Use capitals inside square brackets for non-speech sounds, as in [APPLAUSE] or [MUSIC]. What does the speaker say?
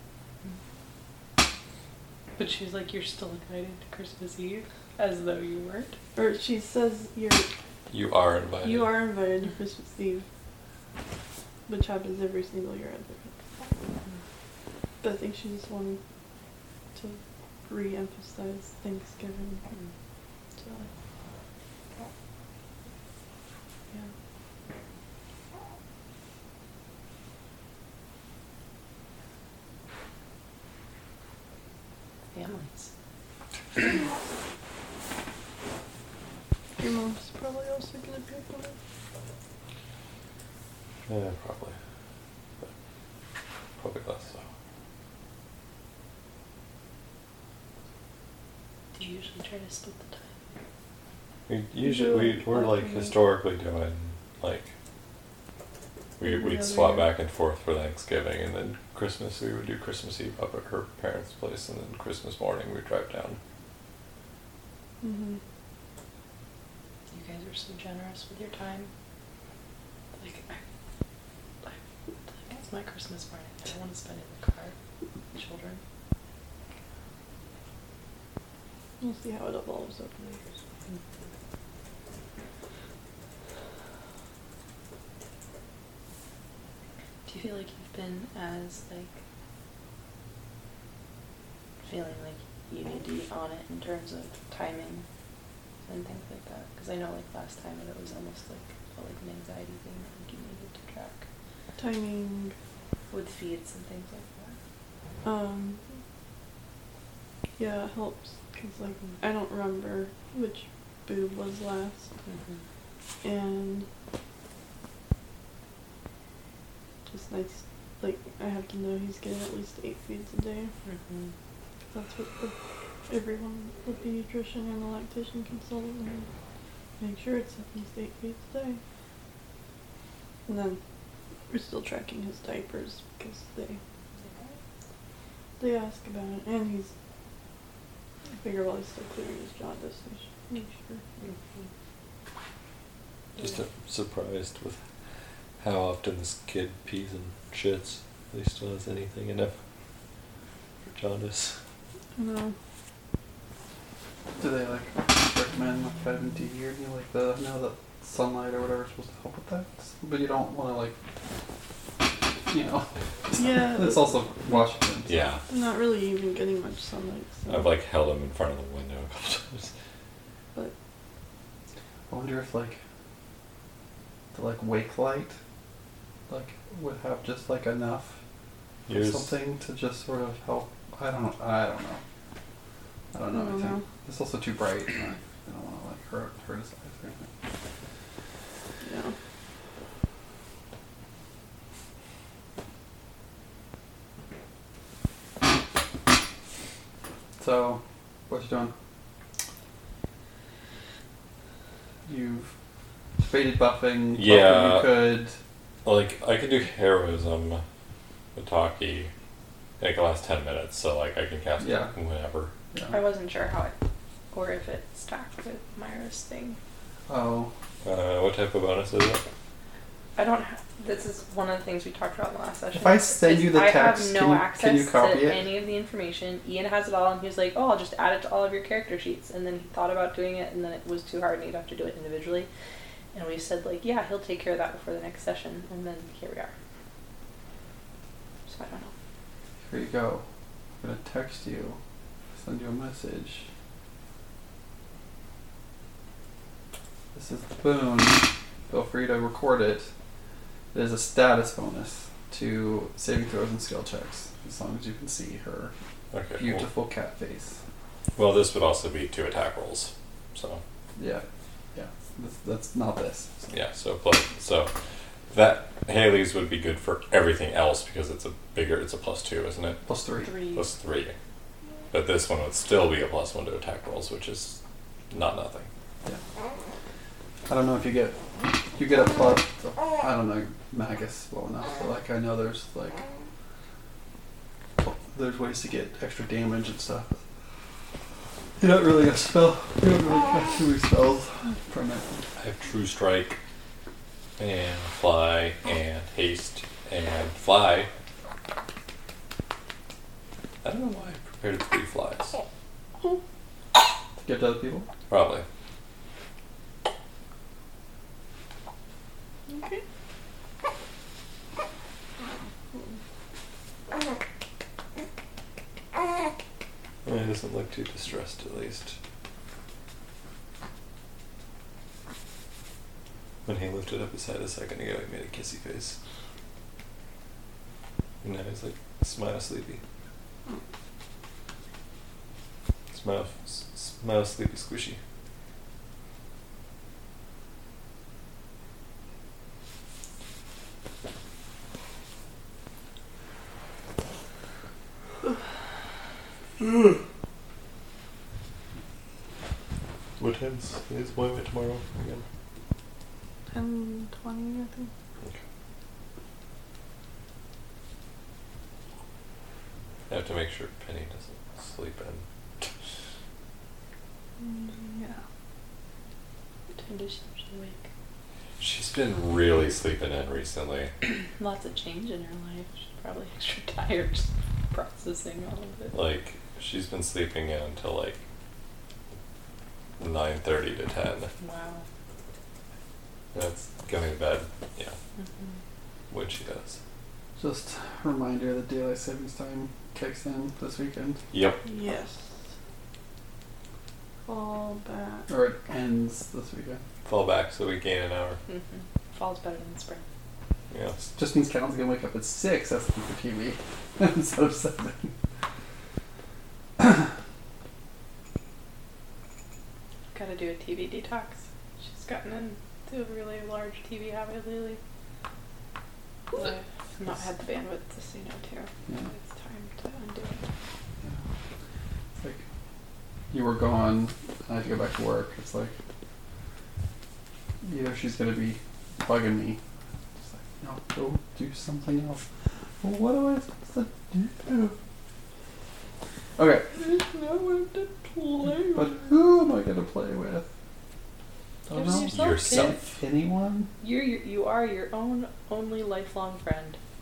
But she's like, you're still invited to Christmas Eve, as though you weren't. Or she says you're You are invited. you are invited to Christmas Eve, which happens every single year. I think. But I think she just wanted to re-emphasize Thanksgiving. So, yeah. Families. Your mom's probably also gonna be a part. Yeah, probably. But probably less so. Do you usually try to split the time? We usually we, we're like historically doing like we Every we'd other swap year. back and forth for Thanksgiving and then Christmas we would do Christmas Eve up at her parents' place and then Christmas morning we'd drive down. Mm-hmm. You guys are so generous with your time. Like, I, I, like it's my Christmas morning. I don't want to spend it in the car, with children. We'll see how it evolves over the years. Do you feel like you've been as like feeling like you need to be on it in terms of timing and things like that? Because I know like last time it was almost like felt like an anxiety thing that like you needed to track Timing, with feeds and things like that. um, yeah, it helps because like I don't remember which boob was last, Mm-hmm. and it's nice. Like I have to know he's getting at least eight feeds a day. Mm-hmm. That's what the, everyone, the pediatrician and the lactation consultant, and make sure it's at least eight feeds a day. And then we're still tracking his diapers because they they ask about it, and he's I figure while he's still clearing his jaundice, I should make sure. Just uh, surprised with how often this kid pees and shits. At least still has anything enough jaundice. No. Do they like recommend like vitamin D or do you like the you know that sunlight or whatever is supposed to help with that? But you don't want to like you know. [LAUGHS] Yeah, It's also Washington. so- Yeah, I'm not really even getting much sunlight. So. I've like held him in front of the window a couple [LAUGHS] times. I wonder if like the like wake light like would have just like enough or Yours- something to just sort of help. I don't. I don't know. I don't know I don't anything. know. It's also too bright. And I, I don't want to like hurt hurt his eyes or anything. Yeah. So, what you doing? You've debated buffing. buffing Yeah. You could. Like I could do heroism, Bataki, like the last ten minutes, so like I can cast Yeah. it whenever. Yeah. I wasn't sure how it, or if it stacked with Myra's thing. Oh, Uh, what type of bonus is it? I don't. Ha- this is one of the things we talked about in the last session. If I send is you the I text, have no can you- can access you copy to it? any of the information. Ian has it all, and he was like, "Oh, I'll just add it to all of your character sheets." And then he thought about doing it, and then it was too hard, and he'd have to do it individually. And we said, like, "Yeah, he'll take care of that before the next session." And then here we are. So I don't know. here you go. I'm gonna text you. Send you a message. This is the boon. Feel free to record it. It is a status bonus to saving throws and skill checks, as long as you can see her Okay. Well, beautiful cat face. well, this would also be two attack rolls, so Yeah, yeah. That's, that's not this. so. yeah. So plus, so that Haley's would be good for everything else because it's a bigger. It's a plus two, isn't it? Plus three. Three. Plus three. But this one would still be a plus one to attack rolls, which is not nothing. I don't know if you get you get a plus. I don't know Magus well enough, but like I know there's like there's ways to get extra damage and stuff. You're not really gonna spell. You don't really cast too many spells from it. I have True Strike and Fly and Haste and Fly. I don't know why I prepared three flies. To give to other people. Probably. Okay. It doesn't look too distressed, at least. When he lifted up his head a second ago, he made a kissy face. And now he's like, smile, sleepy. Smile, s- smile, sleepy, squishy. What time's is appointment tomorrow again? Ten twenty, I think. I have to make sure Penny doesn't sleep in. Mm, Yeah. What time does she usually wake? She's been really sleeping in recently. Lots of change in her life. She's probably [LAUGHS] extra tired, just processing all of it. Like she's been sleeping in until like nine thirty to ten. Wow. That's going to bed Mm-hmm. when she does. Just a reminder that daylight savings time kicks in this weekend, Yep. Yes. Fall back. or it ends this weekend. Fall back so we gain an hour. Mm-hmm. Fall's better than spring. Yeah. Just means Cal's gonna wake up at six. That's for [LAUGHS] TV instead of seven. Gotta do a TV detox. She's gotten into a really large TV habit lately. But I've not had the bandwidth to say no to. Yeah. It's time to undo it. It's like you were gone, and I had to go back to work. It's like either she's gonna be bugging me. It's like, no, go do something else. Well, what am I supposed to do? Okay, Now I have to play. but who am I gonna play with? Don't Just know. yourself, Yourself. Anyone? You're, you you are your own Hmm. only lifelong friend.